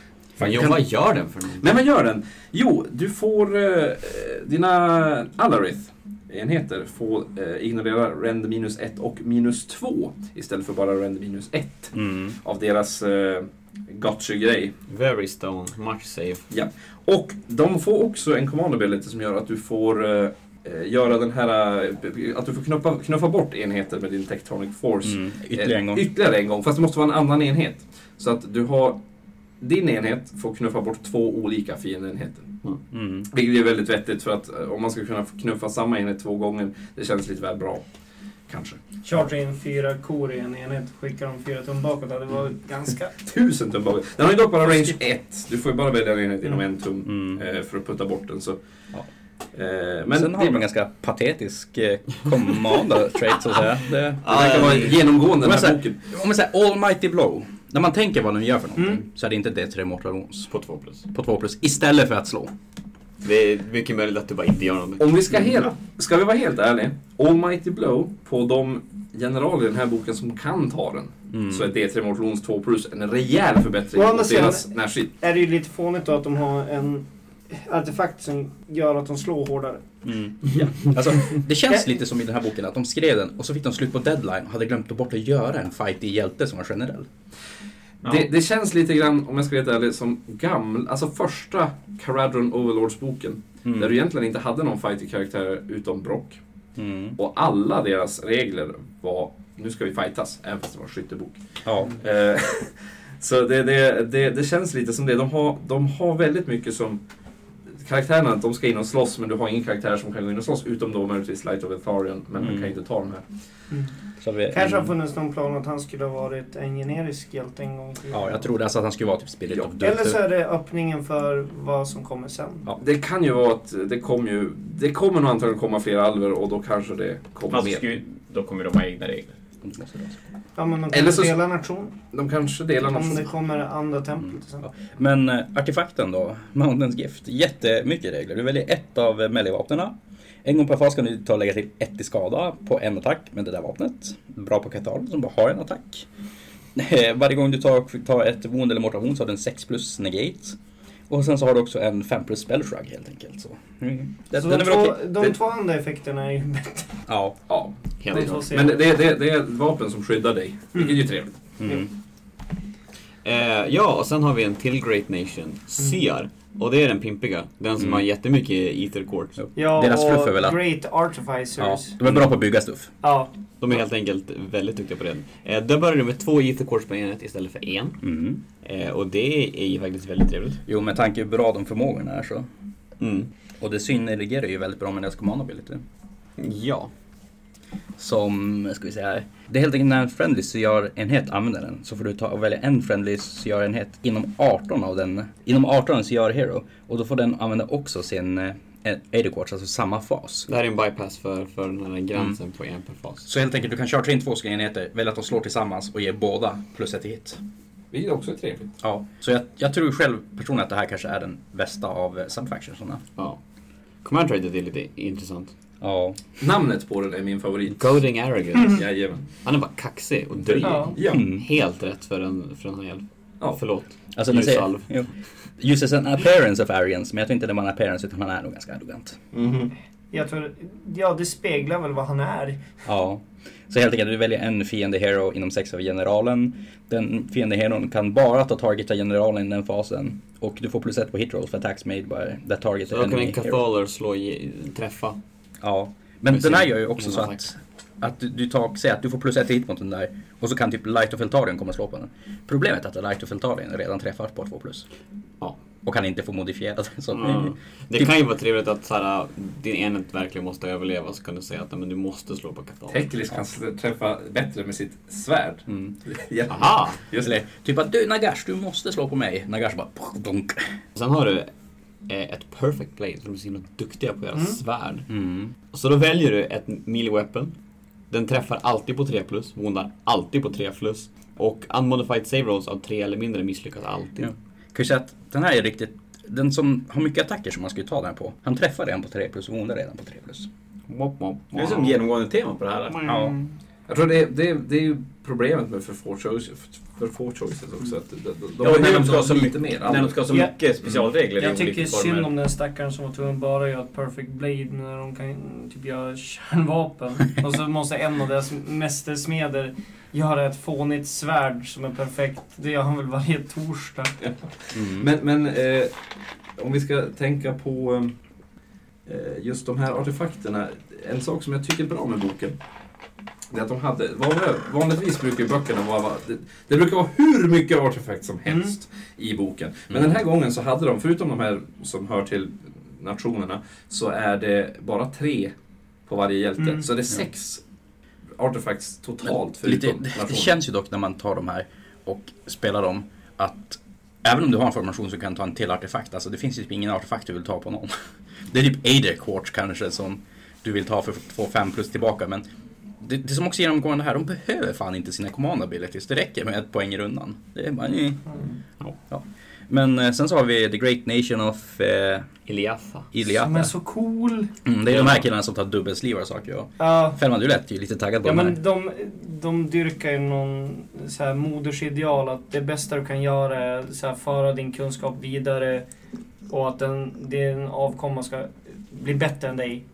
Men John, Kan- vad gör den för någonting? Nej men gör den. Jo, du får eh, dina Alarith enheter få eh, ignorera rend minus 1 och minus 2 istället för bara rend minus 1 Mm. av deras eh, gotcha-grej. Very stone, much safe. Ja. Och de får också en command ability som gör att du får eh, eh, göra den här, eh, b- b- att du får knuffa, knuffa bort enheter med din Tectonic Force. Mm, ytterligare en gång. Eh, Ytterligare en gång, fast det måste vara en annan enhet. Så att du har, din enhet får knuffa bort två olika fiendenheter. Mm. Vilket är väldigt vettigt för att eh, om man ska kunna knuffa samma enhet två gånger, det känns lite väl bra. Kanske. Charter in fyra kor i en enhet och skickar dem fyra tum bakåt. Det var ganska... Tusen tum bakåt. Den har ju dock bara range 1. Du får ju bara välja en enhet inom en tum eh, för att putta bort den. Så. Eh, Men Sen har det- de en ganska patetisk eh, commander trait så att säga. Det, det Ja, ja, ja. Genomgående Om jag i den här säger- boken. Om man säger Almighty Blow. När man tänker vad den gör för någonting så är det inte D3 Mortal Wounds. På 2 plus. Mm. På 2 plus istället för att slå. Det är mycket möjligt att du bara inte gör någonting. Om vi ska, helt, ska vi vara helt ärliga, Almighty Blow på de generaler i den här boken som kan ta den Mm. så är D3 Mortal Wounds 2 plus en rejäl förbättring Å andra mot sidan- deras närstrid. är det ju lite fånigt då att de har en artefakt som gör att de slår hårdare. Ja. Alltså, det känns lite som i den här boken att de skrev den och så fick de slut på deadline och hade glömt bort att göra en fight i hjälte som var generell. Det, det känns lite grann, om jag ska vara helt ärlig, som gamla, alltså första Caradron Overlords-boken. Mm. Där du egentligen inte hade någon fighter-karaktär utom Brock. Mm. Och alla deras regler var, nu ska vi fightas, även fast det var en skyttebok. Ja. Eh, Så det, det, det, det känns lite som det. De har, de har väldigt mycket som karaktärerna, de ska in och slåss men du har ingen karaktär som kan gå in och slåss utom då möjligtvis Light of Etharion, men han Mm. kan inte ta de här. Så har vi Kanske har en- funnits någon plan att han skulle ha varit en generisk hjälte en gång till. Ja, jag trodde alltså att han skulle vara typ Spirit of Death. Eller så är det öppningen för vad som kommer sen. Ja, det kan ju vara att det kommer ju, det kommer nog antagligen komma fler alver och då kanske det kommer Fast mer. skulle- då kommer de ha egna regler. Ja, men de kanske Eller så- delar nation. De kanske delar Om det något. kommer andra tempel Mm. till exempel. Men eh, artefakten då, Mountains Gift, jättemycket regler. Du väljer ett av eh, melee-vapnena. En gång per fas kan du ta och lägga till ett i skada på en attack med det där vapnet. Bra på Katal som bara har en attack. Eh, Varje gång du tar, tar ett wound eller mortal wound så har du en 6 plus negate. Och sen så har du också en 5 plus spell shrug helt enkelt. Så. Mm. Den, Så den de är väl två, okej? de Det- två andra effekterna är ju bättre. Ja. Ja. Helt De klart. två Men det, serierna. det, det, det är ett vapen som skyddar dig, vilket är ju trevligt. Mm. Mm. Eh, ja, och sen har vi en till Great Nation, Sear. Och det är den pimpiga. Den som Mm. har jättemycket Ether Quartz. Ja, Deras fluff är och Mm. väl att- Great Artificers. Ja, Ja. de är bra på att bygga stuff. De är helt enkelt väldigt duktiga på det. Eh, där börjar du med två Ether Quartz på enhet istället för en. Mm. Eh, och det är ju faktiskt väldigt trevligt. Jo, med tanke på hur bra de förmågorna är så. Mm. Och det synergerar ju väldigt bra med deras command ability. Ja. som, ska vi säga här. Det är helt enkelt när en friendly CR-enhet använder den så får du ta och välja en friendly CR-enhet inom 18 av den, inom 18 av en CR Hero och då får den använda också sin eh, Aid Quartz, alltså samma fas. Det här är en bypass för, för den här gränsen på en per fas. Så helt enkelt, du kan charta in två stycken enheter, välja att de slår tillsammans och ge båda plus ett i hit. Vilket också är trevligt. Ja, så jag, jag tror själv personligen att det här kanske är den bästa av eh, subfactionsarna. Ja. Command Trader är lite intressant. Ja. Namnet på den är min favorit. Goading Arrogance. Mm. Jajamän. Han är bara kaxig och dryg. Mm. Ja. Mm. Ja. Mm. Helt rätt för en, för en halv. Ja. Förlåt. Alltså, den säger, Ljusalv. jo. uses an appearance of arrogance, men jag tror inte det var en appearance utan han är nog ganska arrogant. Jag tror, ja, det speglar väl vad han är. Ja. Så helt enkelt, du väljer en fiende hero inom sex av generalen. Den fiende heron kan bara ta target av generalen i den fasen. Och du får plus ett på hit rolls för attacks made by that target Så då kan enemy en hero. Cathaler slå, i- träffa. Ja. Men Med den här sin- gör ju också sin så attack. att, att du, du tar, säger att du får plus ett i hit mot den där. Och så kan typ Light of Eltarion komma och slå på den. Problemet är att Light of Eltarion redan träffar på 2 plus. Ja. Och kan inte få modifierad. Så, Mm. Det kan ju vara trevligt att så här, din enhet verkligen måste överleva så kan du säga att "Nej, men du måste slå på Cathaler. Teklis kan s- träffa bättre med sitt svärd. Mm. Ja. Aha! Just Eller typ att du Nagash, du måste slå på mig. Nagash bara... pff, Dunk. Sen har du eh, ett perfect blade, för de är så himla duktiga på att göra svärd. Mm. Och så då väljer du ett melee weapon. Den träffar alltid på 3 plus, vondar alltid på 3 plus. Och unmodified save rolls av 3 eller mindre misslyckas alltid. Ja. kan ju säga att den här är riktigt, den som har mycket attacker som man skulle ta den här på, han träffar redan på 3 plus och hon är redan på 3 plus. Mop, mop, Det är som genomgående tema på det här. Ja. Jag tror det, det, det är ju problemet med för få, choice, för få choices också. Att de, de, de Ja, när behöver de ska ha så lite mycket- mer. när de ska ha så Ja. mycket specialregler i Jag olika tycker former. synd om den stackaren som var tvungen att bara göra ett perfect blade när de kan typ göra kärnvapen. Och så måste en av deras mästersmeder göra ett fånigt svärd som är perfekt. Det gör han väl varje torsdag. Mm. Men, men eh, om vi ska tänka på eh, just de här artefakterna. En sak som jag tycker är bra med boken. Det är att de hade, vad var det? vanligtvis brukar ju böckerna vara, vara- det, det brukar vara hur mycket artefakt som Mm. helst i boken. Men Mm. den här gången så hade de, förutom de här som hör till nationerna, så är det bara tre på varje hjälte. Mm. Så det är sex artefakts totalt Men lite, förutom det nationerna. känns ju dock när man tar de här och spelar dem att även om du har en formation så kan du ta en till artefakt. Alltså det finns ju typ ingen artefakt du vill ta på någon. Det är typ Ader Quartz kanske som du vill ta för att få fem plus tillbaka. Men det, det som också är genomgående här, de behöver fan inte sina command abilities. Det räcker med ett poäng i rundan. Det är bara, nej. Ja. Men eh, sen så har vi The Great Nation of eh, Iliafa. Som är så cool. Mm, det är de här killarna som tar dubbelslivar och saker. Ja. Ja. Fällman, du lät ju lite taggad på Ja de här. men de, de dyrkar ju någon så här modersideal att det bästa du kan göra är så här, föra din kunskap vidare och att den, din avkomma ska bli bättre än dig.